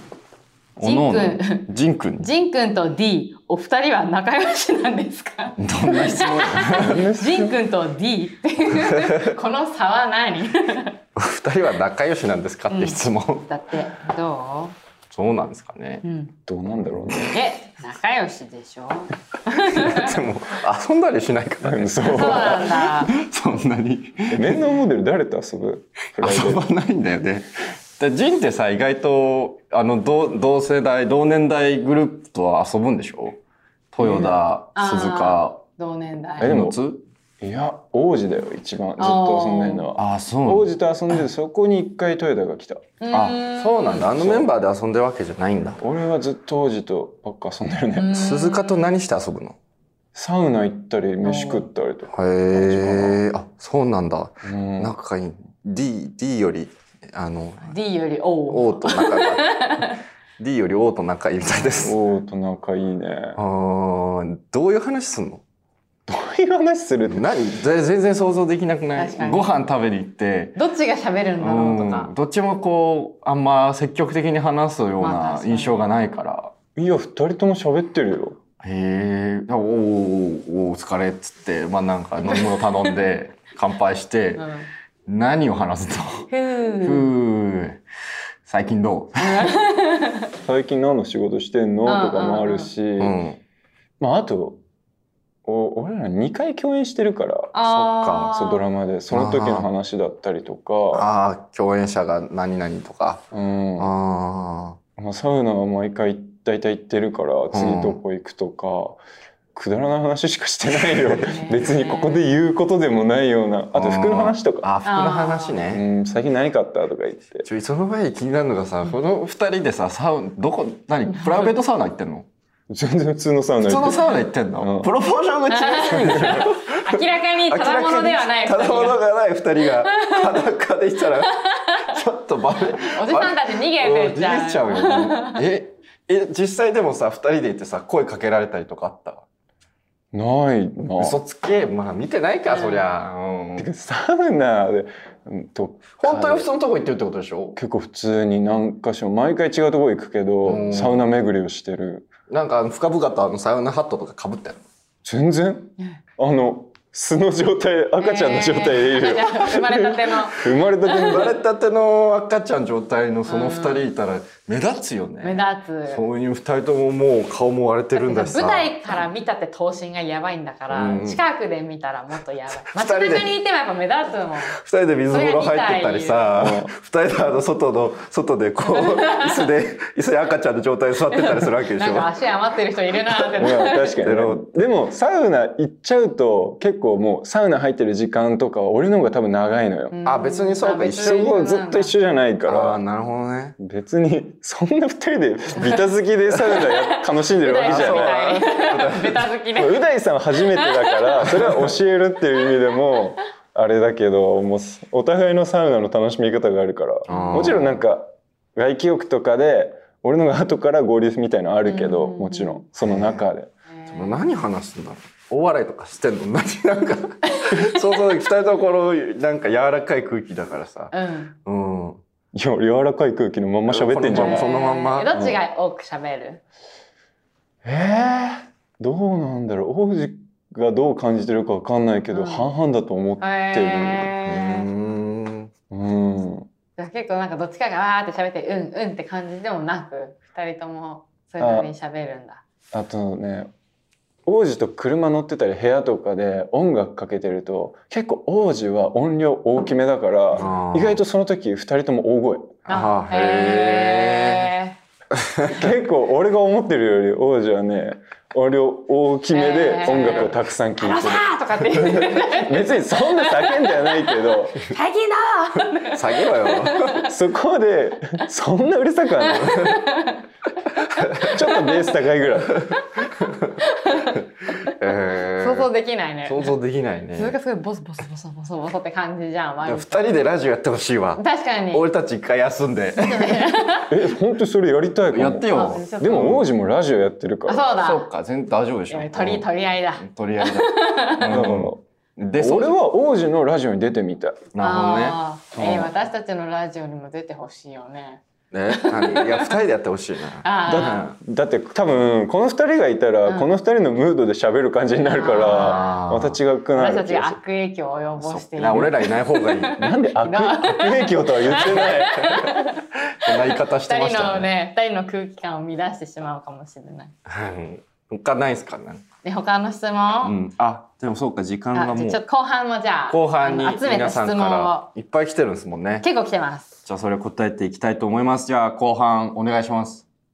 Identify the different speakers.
Speaker 1: ジンくん
Speaker 2: おのおのジン君に
Speaker 1: ジンくんと D、お二人は仲良しなんですか
Speaker 2: どんな質問 だ
Speaker 1: ジン君と D っていう この差は何
Speaker 2: 二人は仲良しなんですかって質問、
Speaker 1: だってど
Speaker 2: そうなんですかね
Speaker 1: う、うん、
Speaker 3: どうなんだろうね。
Speaker 1: え仲良しでしょ
Speaker 2: でも遊んだりしないからね
Speaker 3: そ
Speaker 1: そう
Speaker 3: う
Speaker 1: なんだ
Speaker 2: そんなに
Speaker 3: 面倒モデル誰と遊ぶプライベ
Speaker 2: 遊
Speaker 3: ート
Speaker 2: ばないんだよねでジンってさ意外とあの同同世代同年代グループとは遊ぶんでしょ豊田、
Speaker 1: うん
Speaker 2: 鈴鹿
Speaker 1: 同年
Speaker 3: えで
Speaker 1: 代
Speaker 3: も
Speaker 2: 小松
Speaker 3: いや王子だよ一番ずっと遊んでるのは
Speaker 2: あそう
Speaker 3: 王子と遊んでてそこに一回トヨタが来た
Speaker 2: あそうなんだあのメンバーで遊んでるわけじゃないんだ
Speaker 3: 俺はずっと王子とばっか遊んでるね
Speaker 2: 鈴鹿と何して遊ぶの
Speaker 3: サウナ行ったり飯食ったりと
Speaker 2: へ
Speaker 3: か
Speaker 2: え、あ、そうなんだ。
Speaker 3: うん
Speaker 2: 仲いい。D、D より、あの、
Speaker 1: D より O,
Speaker 2: O と仲が、D より O と仲いいみたいです。
Speaker 3: 王と仲いいね
Speaker 2: あーどういう話すんの
Speaker 3: どういう話するって
Speaker 2: 何ぜ全然想像できなくない
Speaker 1: 確かに
Speaker 2: ご飯食べに行って、
Speaker 1: どっちが喋るんだろうと
Speaker 2: う
Speaker 1: か
Speaker 2: んどっちもこう、あんま積極的に話すよう
Speaker 1: まあ
Speaker 2: な
Speaker 1: 確かに
Speaker 2: 印象がないから。
Speaker 3: いや二人とも喋ってるよ
Speaker 2: へえ、おーおーおーお疲れっつって、まあなんか飲み物頼ん で、乾杯して
Speaker 1: う、ん
Speaker 2: 何を話すと。
Speaker 1: ふ
Speaker 2: ふ
Speaker 1: う
Speaker 2: う最近ど
Speaker 3: 最近何の仕事してんの
Speaker 1: うん
Speaker 3: とかもあるし
Speaker 2: う、うん、
Speaker 3: まああとお俺ら2回共演してるから
Speaker 1: あー
Speaker 3: そうドラマでその時の話だったりとか
Speaker 2: ああ共演者が何々とか、
Speaker 3: うん
Speaker 2: あ
Speaker 3: まあ、サウナは毎回大体行ってるから次どこ行くとか、くだらない話しかしてないよ別にここで言うことでもないような
Speaker 2: あ
Speaker 3: あと服の話とか
Speaker 2: あー服の話
Speaker 3: 「う
Speaker 2: ね
Speaker 3: ん最近何買った?」とか言って
Speaker 2: ちょいその前に気になるのがさこの二人でさサウどこ何プライベートサウナ行ってんの
Speaker 3: 全然普通のサウナ
Speaker 2: 普通
Speaker 3: 行
Speaker 2: の
Speaker 3: って
Speaker 2: サウナ行ってんの、
Speaker 3: うん
Speaker 2: プロポーションが違うすぎるでしょ
Speaker 1: 明らかにただものではない
Speaker 2: ただものがない二人が裸でいた らちょっとバレ
Speaker 1: おじさんたち逃げ
Speaker 2: う
Speaker 1: てっ
Speaker 2: ん
Speaker 1: ちゃう
Speaker 2: 逃げちゃうよねええ実際でもさ二人でいてさ声かけられたりとかあった
Speaker 3: ないな
Speaker 2: 嘘つけまあ見てないか、
Speaker 1: うん
Speaker 2: そりゃ、うん
Speaker 3: てかサウナでうんと
Speaker 2: 本当に普通のとこ行ってるってことでしょ
Speaker 3: 結構普通に何か所毎回違うとこ行くけど、
Speaker 2: うん
Speaker 3: サウナ巡りをしてる
Speaker 2: なんかあの深々とあのサウナハットとかかぶってんの
Speaker 3: 全然あの素の状態赤ちゃんの状態で いるよ、
Speaker 1: えー生まれたての
Speaker 3: 生まれたての
Speaker 2: 生まれたての赤ちゃん状態のその二人いたら目立つよ
Speaker 1: 目
Speaker 2: ね、
Speaker 1: 立つ
Speaker 2: そういう二人とももう顔も割れてるんだしさ
Speaker 1: 舞台から見たって頭身がやばいんだから、
Speaker 2: うん
Speaker 1: 近くで見たらもっとやばい
Speaker 2: 二
Speaker 1: 街
Speaker 2: 人で
Speaker 1: 中にいてもやっぱ目立つもん
Speaker 2: 二人で水風呂入ってたりさ
Speaker 3: それ
Speaker 2: 二
Speaker 3: が見
Speaker 2: 人であの外の外でこう椅子で椅子で赤ちゃんの状態で座ってたりするわけでし
Speaker 1: なん
Speaker 2: ょ
Speaker 1: か足余ってる人いるなーって
Speaker 3: いや確かにね、
Speaker 2: ゼロ
Speaker 3: でもサウナ行っちゃうと結構もうサウナ入ってる時間とかは俺の方が多分長いのよ、
Speaker 1: うん
Speaker 2: あ別にそうか
Speaker 1: あ別に
Speaker 3: そこずっと一緒じゃないから
Speaker 2: なるほどね
Speaker 3: 別にそんな二人でビタ好きでサウナや楽しんでるわけじゃ
Speaker 2: 舞
Speaker 3: な
Speaker 2: 台
Speaker 3: い
Speaker 1: みたいベ タ好きね
Speaker 3: う大さん初めてだからそれは教えるっていう意味で もあれだけどもうお互いのサウナの楽しみ方があるから
Speaker 2: あー
Speaker 3: もちろんなんか外気浴とかで俺のが後から合流みたいのあるけど
Speaker 1: うん
Speaker 3: もちろんその中で。
Speaker 2: でも何話すんだろう大笑いとかしてんの 何なんかそうそう二人ところなんか柔らかい空気だからさ
Speaker 1: うん
Speaker 2: うん
Speaker 3: いや柔らかい空気のまんま喋ってんじゃん
Speaker 2: もうそのまんま
Speaker 1: えーどっちが多く喋る、
Speaker 3: えー、どうなんだろう王子がどう感じてるかわかんないけど、
Speaker 1: うん
Speaker 3: 半々だと思ってる、
Speaker 2: う
Speaker 1: えー
Speaker 2: ん
Speaker 3: うん
Speaker 1: じゃあ結構なんかどっちかがわーって喋ってうんうんって感じでもなく二人ともそれなりに喋るんだ
Speaker 3: あとね王子と車乗ってたり部屋とかで音楽かけてると結構王子は音量大きめだから
Speaker 2: あー
Speaker 3: 意外とその時2人とも大声
Speaker 2: あーへえ
Speaker 1: へ
Speaker 3: 結構俺が思ってるより王子はね音量大きめで音楽をたくさ
Speaker 1: ー
Speaker 3: ん聴い
Speaker 1: あら
Speaker 3: て
Speaker 1: さーとかって言って
Speaker 3: る別にそんな叫んではないけど
Speaker 1: 最近だー
Speaker 2: 下げろよ
Speaker 3: そこでそんなうるさくはない ちょっとベース高いぐらい
Speaker 2: えー
Speaker 1: 想像できないね
Speaker 2: 想像できないね
Speaker 1: 鈴鹿すごいボソボソボソボソボソって感じじゃん
Speaker 2: い
Speaker 1: 割
Speaker 2: や
Speaker 1: と
Speaker 2: 二人でラジオやってほしいわ
Speaker 1: 確かに
Speaker 2: 俺たち一回休んで
Speaker 3: え本当にそれやりたいかも
Speaker 2: やってよ
Speaker 1: あちょっと
Speaker 3: でも王子もラジオやってるか
Speaker 1: あ
Speaker 3: ら
Speaker 1: そうだ
Speaker 2: そうか全然大丈夫でし
Speaker 1: い
Speaker 2: ょ
Speaker 1: や取り取り合いだ
Speaker 2: うん取 り合いだ
Speaker 3: だから
Speaker 2: うんでそう
Speaker 3: 俺は王子のラジオに出てみたい
Speaker 2: な
Speaker 1: あーえー
Speaker 3: うん
Speaker 1: 私たちのラジオにも出てほしいよね
Speaker 2: るほどねね何いや 二人でやってほしいな
Speaker 1: あ
Speaker 2: うん
Speaker 3: だって多分この2人がいた
Speaker 1: う
Speaker 3: ら
Speaker 1: ん
Speaker 3: この2人のムードで喋る感じになるから
Speaker 2: あー
Speaker 3: また違く
Speaker 1: あ
Speaker 3: な
Speaker 1: 私た
Speaker 3: る
Speaker 1: ち
Speaker 3: 気が
Speaker 1: が
Speaker 3: する
Speaker 1: 悪影響を及ぼしてい
Speaker 2: い
Speaker 1: る
Speaker 2: や俺らいない方がい い。こ
Speaker 3: なんで悪悪影響とは 言ってない
Speaker 2: んな言い方して
Speaker 1: 二
Speaker 2: まし
Speaker 1: 人
Speaker 2: た
Speaker 1: の
Speaker 2: よね。
Speaker 1: ね二人の空気感を乱してしまうかもしれない
Speaker 2: うん他ないですかね。
Speaker 1: で他の質
Speaker 2: う
Speaker 1: 問、
Speaker 2: ん。あ、でもそうか時間が
Speaker 1: あじ
Speaker 2: も
Speaker 1: ゃあ
Speaker 2: う
Speaker 1: ちょっと後半もじゃあ
Speaker 2: 後半に
Speaker 1: あの集めた
Speaker 2: 皆
Speaker 1: 質
Speaker 2: さんか
Speaker 1: 問を
Speaker 2: らいっぱい来てるんですもんね。
Speaker 1: 結構来てます
Speaker 2: じゃあそれ答えていきたいと思います。じゃあ後半お願いします。